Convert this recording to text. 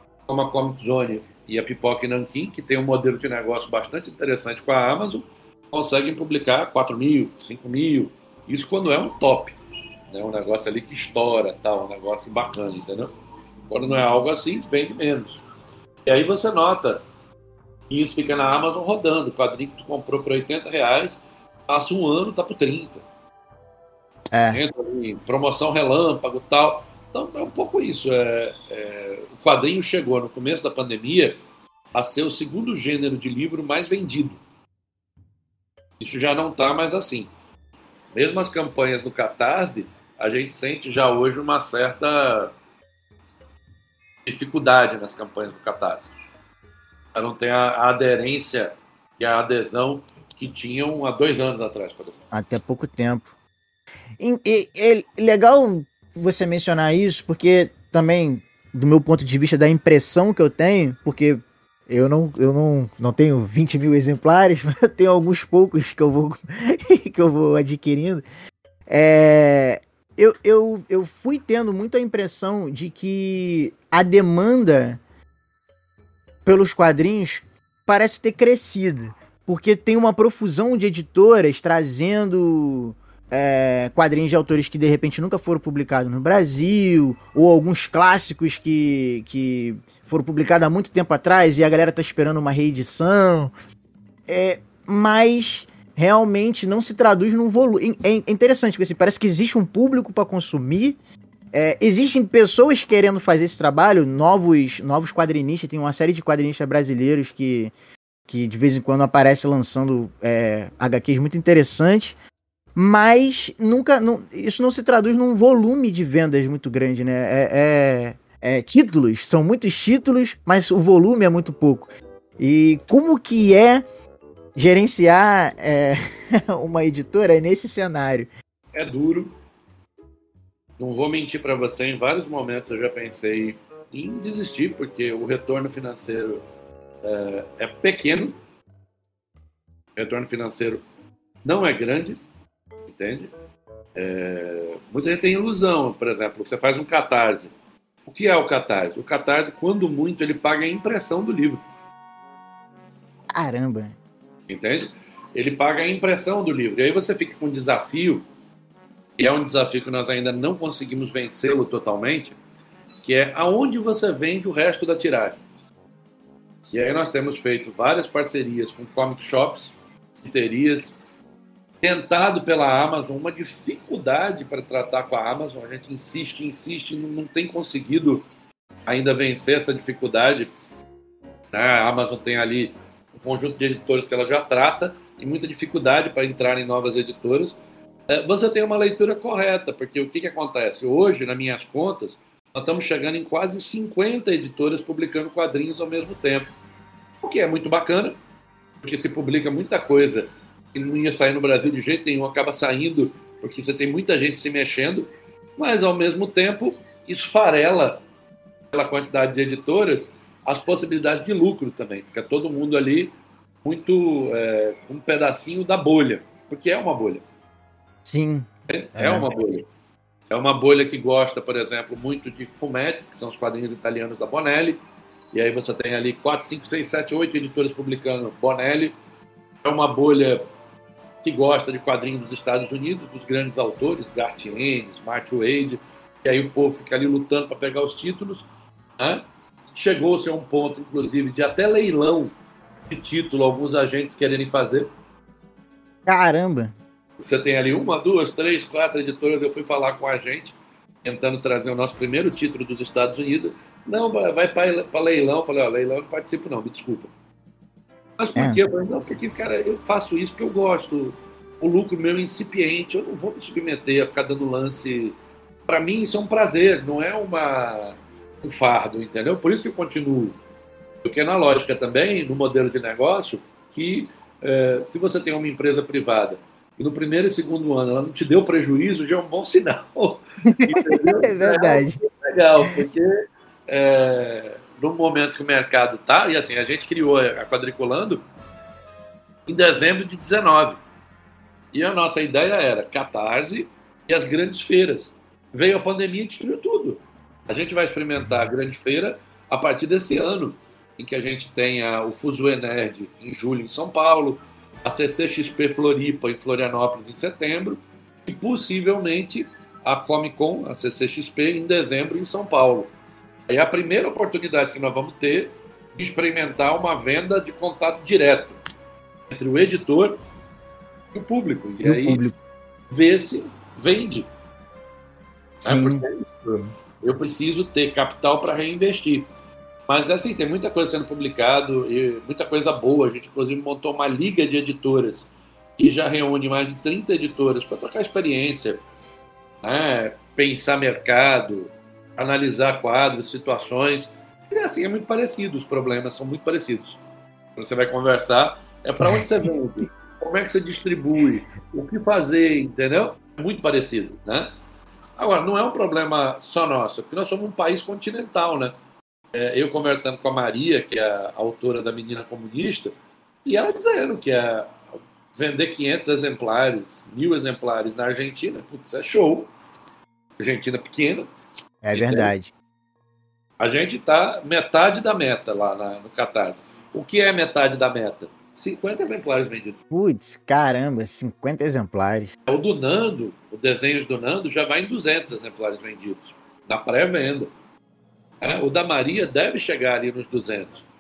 como a Comic Zone e a Pipoca e Nanquim, que tem um modelo de negócio bastante interessante com a Amazon, conseguem publicar 4 mil, 5 mil. Isso quando é um top. Né? Um negócio ali que estoura, tal, um negócio bacana, entendeu? Quando não é algo assim, vende menos. E aí você nota isso fica na Amazon rodando. O quadrinho que tu comprou por 80 reais, passa um ano, tá por 30. É. Entra ali, promoção relâmpago tal. Então é um pouco isso. É, é, o quadrinho chegou no começo da pandemia a ser o segundo gênero de livro mais vendido. Isso já não está mais assim. Mesmo as campanhas do Catarse, a gente sente já hoje uma certa dificuldade nas campanhas do Catarse. Já não tem a, a aderência e a adesão que tinham há dois anos atrás. Até pouco tempo. E, e, e, legal você mencionar isso, porque também, do meu ponto de vista, da impressão que eu tenho, porque eu não, eu não, não tenho 20 mil exemplares, mas eu tenho alguns poucos que eu vou, que eu vou adquirindo. É, eu, eu, eu fui tendo muito a impressão de que a demanda pelos quadrinhos parece ter crescido. Porque tem uma profusão de editoras trazendo é, quadrinhos de autores que de repente nunca foram publicados no Brasil, ou alguns clássicos que, que foram publicados há muito tempo atrás e a galera tá esperando uma reedição. É, mas realmente não se traduz num volume. É, é interessante, porque assim, parece que existe um público para consumir, É, existem pessoas querendo fazer esse trabalho, novos, novos quadrinistas, tem uma série de quadrinistas brasileiros que, que de vez em quando aparece lançando é, HQs muito interessantes, mas nunca. Não, isso não se traduz num volume de vendas muito grande, né? É, é, é, títulos, são muitos títulos, mas o volume é muito pouco. E como que é gerenciar é, uma editora nesse cenário? É duro. Não vou mentir para você, em vários momentos eu já pensei em desistir, porque o retorno financeiro é, é pequeno, o retorno financeiro não é grande, entende? É, muita gente tem ilusão, por exemplo, você faz um catarse. O que é o catarse? O catarse, quando muito, ele paga a impressão do livro. Caramba! Entende? Ele paga a impressão do livro. E aí você fica com um desafio, e é um desafio que nós ainda não conseguimos vencê-lo totalmente, que é aonde você vende o resto da tiragem. E aí nós temos feito várias parcerias com comic shops, literias, tentado pela Amazon, uma dificuldade para tratar com a Amazon. A gente insiste, insiste, não, não tem conseguido ainda vencer essa dificuldade. A Amazon tem ali um conjunto de editoras que ela já trata e muita dificuldade para entrar em novas editoras. É, você tem uma leitura correta, porque o que, que acontece? Hoje, nas minhas contas, nós estamos chegando em quase 50 editoras publicando quadrinhos ao mesmo tempo. O que é muito bacana, porque se publica muita coisa que não ia sair no Brasil de jeito nenhum, acaba saindo porque você tem muita gente se mexendo, mas ao mesmo tempo esfarela pela quantidade de editoras as possibilidades de lucro também. Fica todo mundo ali muito é, um pedacinho da bolha, porque é uma bolha. Sim. É, é, uma bolha. É uma bolha que gosta, por exemplo, muito de fumetes, que são os quadrinhos italianos da Bonelli. E aí você tem ali 4, 5, 6, 7, 8 editores publicando Bonelli. É uma bolha que gosta de quadrinhos dos Estados Unidos, dos grandes autores, Garth Ennis, Mark Wade, e aí o povo fica ali lutando para pegar os títulos. Né? Chegou-se a um ponto, inclusive, de até leilão de título, alguns agentes quererem fazer. Caramba! Você tem ali uma, duas, três, quatro editoras. Eu fui falar com a gente, tentando trazer o nosso primeiro título dos Estados Unidos. Não, vai para leilão. Eu falei, ó, leilão eu não participo, não, me desculpa. Mas por é. quê? Não, porque, cara, eu faço isso porque eu gosto. O lucro meu é incipiente, eu não vou me submeter a ficar dando lance. Para mim, isso é um prazer, não é uma, um fardo, entendeu? Por isso que eu continuo. Porque na lógica também, no modelo de negócio, que é, se você tem uma empresa privada e no primeiro e segundo ano ela não te deu prejuízo, já é um bom sinal. é verdade. É legal, porque é, no momento que o mercado tá, e assim, a gente criou a Quadriculando em dezembro de 19. E a nossa ideia era catarse e as grandes feiras. Veio a pandemia e destruiu tudo. A gente vai experimentar a grande feira a partir desse ano, em que a gente tenha o Fuso Nerd em julho em São Paulo, a CCXP Floripa em Florianópolis em setembro e possivelmente a Comic Con, a CCXP, em dezembro em São Paulo. É a primeira oportunidade que nós vamos ter de experimentar uma venda de contato direto entre o editor e o público. E, e aí público. ver se vende. Sim. É eu preciso ter capital para reinvestir. Mas assim, tem muita coisa sendo publicado e muita coisa boa. A gente, inclusive, montou uma liga de editoras que já reúne mais de 30 editoras para trocar experiência, né? pensar mercado, analisar quadros, situações. E assim, é muito parecido, os problemas são muito parecidos. Quando você vai conversar, é para onde você vende, como é que você distribui, o que fazer, entendeu? É muito parecido, né? Agora, não é um problema só nosso, porque nós somos um país continental, né? é, eu conversando com a Maria, que é a autora da Menina Comunista, e ela dizendo que é vender 500 exemplares, mil exemplares na Argentina, putz, é show. Argentina pequena. É verdade. A gente está metade da meta lá na, no Catarse. O que é metade da meta? 50 exemplares vendidos. Putz, caramba, 50 exemplares. O do Nando, o desenho do Nando, já vai em 200 exemplares vendidos, na pré-venda. É, o da Maria deve chegar ali nos 200.